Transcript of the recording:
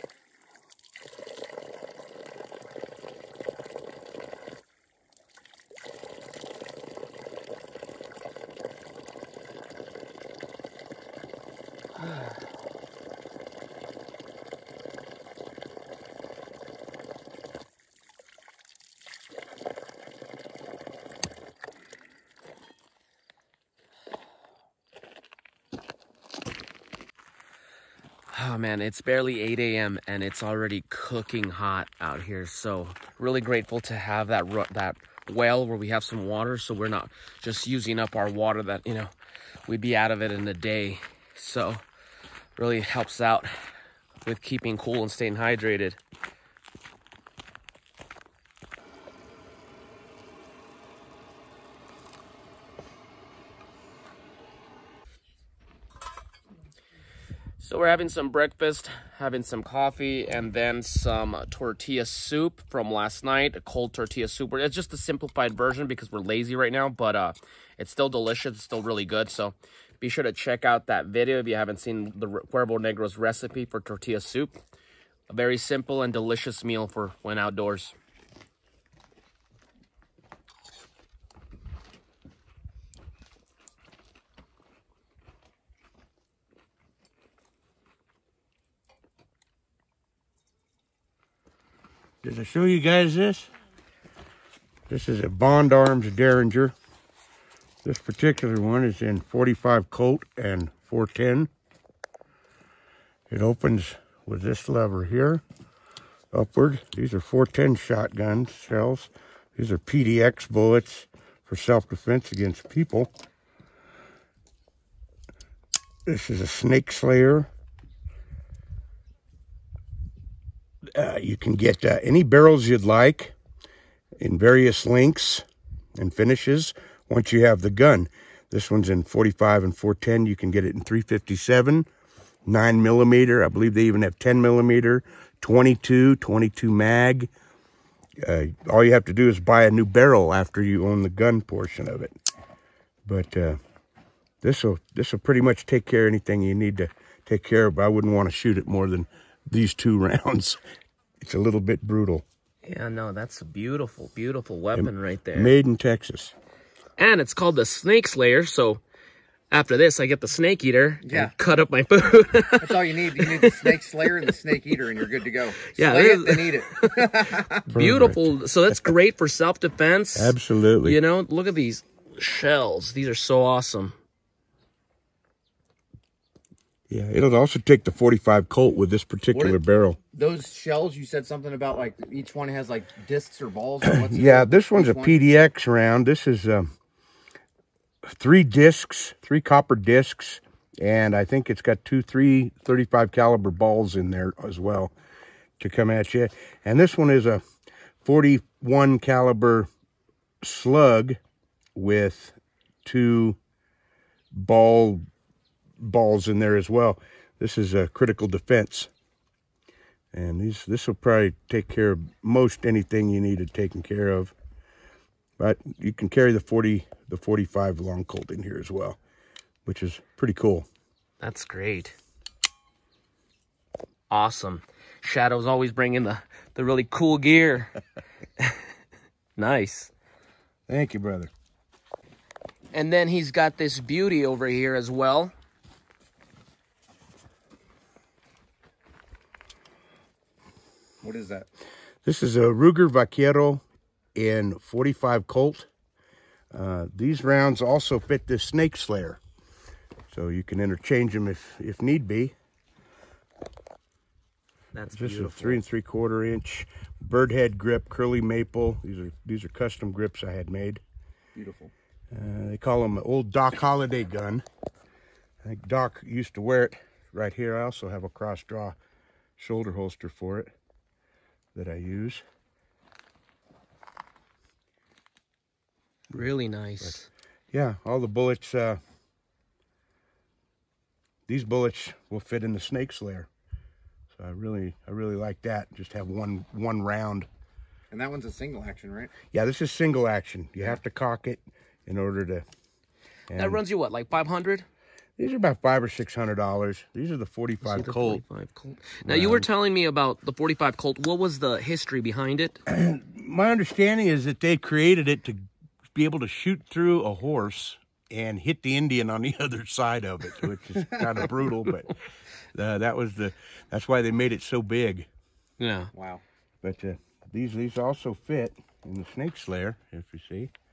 Oh man, it's barely 8 a.m. and it's already cooking hot out here. So really grateful to have that that well where we have some water, so we're not just using up our water that you know we'd be out of it in a day. So really helps out with keeping cool and staying hydrated. So we're having some breakfast, having some coffee, and then some tortilla soup from last night, a cold tortilla soup. It's just a simplified version because we're lazy right now, but uh, it's still delicious. It's still really good. So be sure to check out that video if you haven't seen the Cuervo Negro's recipe for tortilla soup. A very simple and delicious meal for when outdoors. Did I show you guys this? This is a Bond Arms Derringer. This particular one is in 45 Colt and 410. It opens with this lever here, upward. These are 410 shotgun shells. These are PDX bullets for self-defense against people. This is a Snake Slayer Uh, you can get uh, any barrels you'd like in various lengths and finishes once you have the gun. This one's in 45 and 410. You can get it in 357, 9 millimeter. I believe they even have 10 millimeter, 22, 22 mag. Uh, all you have to do is buy a new barrel after you own the gun portion of it. But uh, this will this will pretty much take care of anything you need to take care of. I wouldn't want to shoot it more than these two rounds it's a little bit brutal. Yeah, no, that's a beautiful, beautiful weapon and right there. Made in Texas. And it's called the Snake Slayer, so after this, I get the Snake Eater yeah. cut up my food. that's all you need. You need the Snake Slayer and the Snake Eater, and you're good to go. Yeah, Slay it, then eat it. Beautiful. So that's great for self-defense. Absolutely. You know, look at these shells. These are so awesome. Yeah, it'll also take the 45 Colt with this particular barrel. Those shells, you said something about like each one has like discs or balls. Or yeah, this one's a one? PDX round. This is um, three discs, three copper discs, and I think it's got two, three 35 caliber balls in there as well to come at you. And this one is a 41 caliber slug with two ball balls in there as well. This is a critical defense. And these this will probably take care of most anything you need it taken care of. But you can carry the 40, the 45 long Colt in here as well, which is pretty cool. That's great. Awesome. Shadow's always bringing the, the really cool gear. nice. Thank you, brother. And then he's got this beauty over here as well. What is that? This is a Ruger Vaquero in 45 Colt. Uh, these rounds also fit this Snake Slayer. So you can interchange them if, if need be. That's This is a beautiful. three and three quarter inch bird head grip, curly maple. These are these are custom grips I had made. Beautiful. Uh, they call them an old Doc Holliday gun. I think Doc used to wear it right here. I also have a cross draw shoulder holster for it that I use. Really nice. Yeah, all the bullets. Uh, these bullets will fit in the snake slayer. So I really, I really like that. Just have one one round. And that one's a single action, right? Yeah, this is single action. You have to cock it in order to. That runs you what, like 500? These are about five or six hundred dollars. These are the forty-five The Colt. 45 Colt. Now you were telling me about the 45 Colt. What was the history behind it? My understanding is that they created it to be able to shoot through a horse and hit the Indian on the other side of it, which is kind of brutal. But uh, that was the that's why they made it so big. Yeah. Wow. But uh, these these also fit in the snake slayer, if you see.